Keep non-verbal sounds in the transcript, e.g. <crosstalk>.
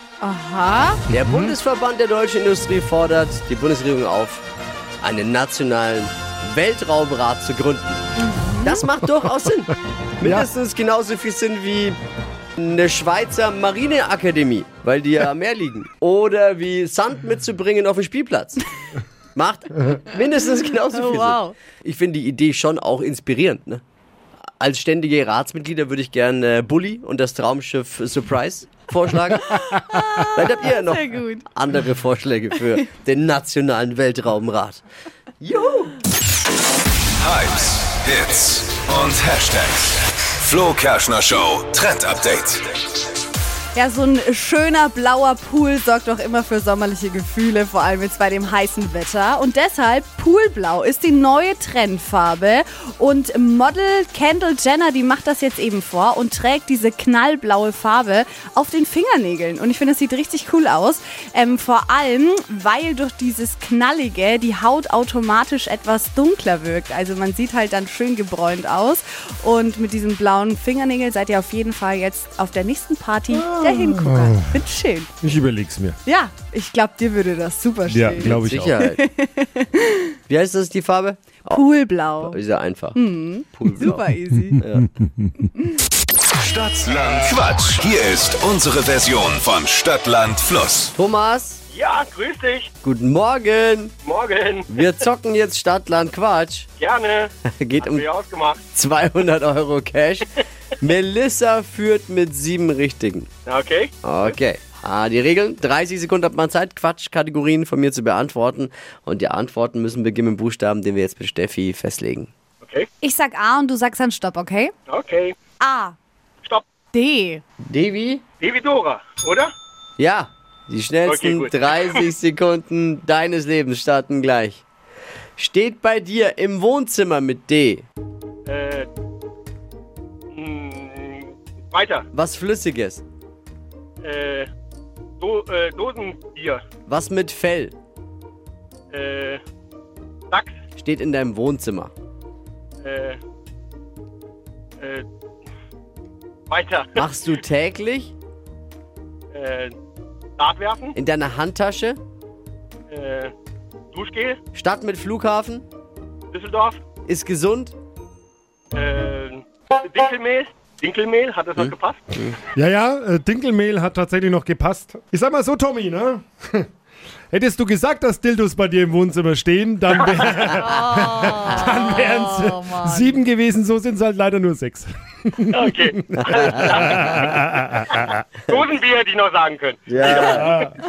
Aha. Der Bundesverband der deutschen Industrie fordert die Bundesregierung auf, einen nationalen Weltraumrat zu gründen. Das macht durchaus Sinn. Mindestens genauso viel Sinn wie eine Schweizer Marineakademie, weil die ja am Meer liegen. Oder wie Sand mitzubringen auf den Spielplatz. Macht mindestens genauso Oh, viel wow. Sinn. Ich finde die Idee schon auch inspirierend. Ne? Als ständige Ratsmitglieder würde ich gerne äh, Bully und das Traumschiff Surprise <laughs> vorschlagen. Vielleicht habt ihr ja noch Sehr gut. andere Vorschläge für <laughs> den Nationalen Weltraumrat. Juhu! Hypes, Hits und Hashtags. Flo Kerschner Show Trend Update. Ja, so ein schöner blauer Pool sorgt auch immer für sommerliche Gefühle, vor allem jetzt bei dem heißen Wetter. Und deshalb Poolblau ist die neue Trendfarbe. Und Model Kendall Jenner, die macht das jetzt eben vor und trägt diese knallblaue Farbe auf den Fingernägeln. Und ich finde, das sieht richtig cool aus. Ähm, vor allem, weil durch dieses Knallige die Haut automatisch etwas dunkler wirkt. Also man sieht halt dann schön gebräunt aus. Und mit diesen blauen Fingernägeln seid ihr auf jeden Fall jetzt auf der nächsten Party der Hingucker. Wird schön. Ich überleg's mir. Ja, ich glaube, dir würde das super Ja, stehen. glaube ich auch. Sicherheit. Wie heißt das die Farbe? Oh, Poolblau. Ist ja einfach. Poolblau. Mhm. Super easy. Stadtland Quatsch. Hier ist unsere Version von Stadtland Fluss. Thomas, Ja, grüß dich. guten Morgen. Morgen. Wir zocken jetzt Stadtland Quatsch. Gerne. Geht um Wie ausgemacht. 200 Euro Cash. Melissa führt mit sieben Richtigen. Okay. Okay. Ah, die Regeln. 30 Sekunden hat man Zeit, Quatschkategorien von mir zu beantworten. Und die Antworten müssen beginnen mit Buchstaben, den wir jetzt mit Steffi festlegen. Ich sag A und du sagst dann Stopp, okay? Okay. A. Stopp. D. Devi? Devidora, oder? Ja, die schnellsten Okay, gut. <laughs> 30 Sekunden deines Lebens starten gleich. Steht bei dir im Wohnzimmer mit D Äh. Mh, weiter. was Flüssiges, Äh. Do, äh Dosenbier. was mit Fell Äh. Sachs. steht in deinem Wohnzimmer. Äh. Äh. Weiter. Machst du täglich Äh. Dart werfen. in deiner Handtasche? Äh. Duschgel. Stadt mit Flughafen? Düsseldorf. Ist gesund? Äh. Dinkelmehl. Dinkelmehl, hat das noch gepasst? Ja, ja, äh, Dinkelmehl hat tatsächlich noch gepasst. Ich sag mal so, Tommy, ne? <laughs> Hättest du gesagt, dass Dildos bei dir im Wohnzimmer stehen, dann, <laughs> wär, <laughs> dann Oh, wären es sieben gewesen, so sind es halt leider nur sechs. Okay. Dosenbier hätte ich noch sagen können. Ja.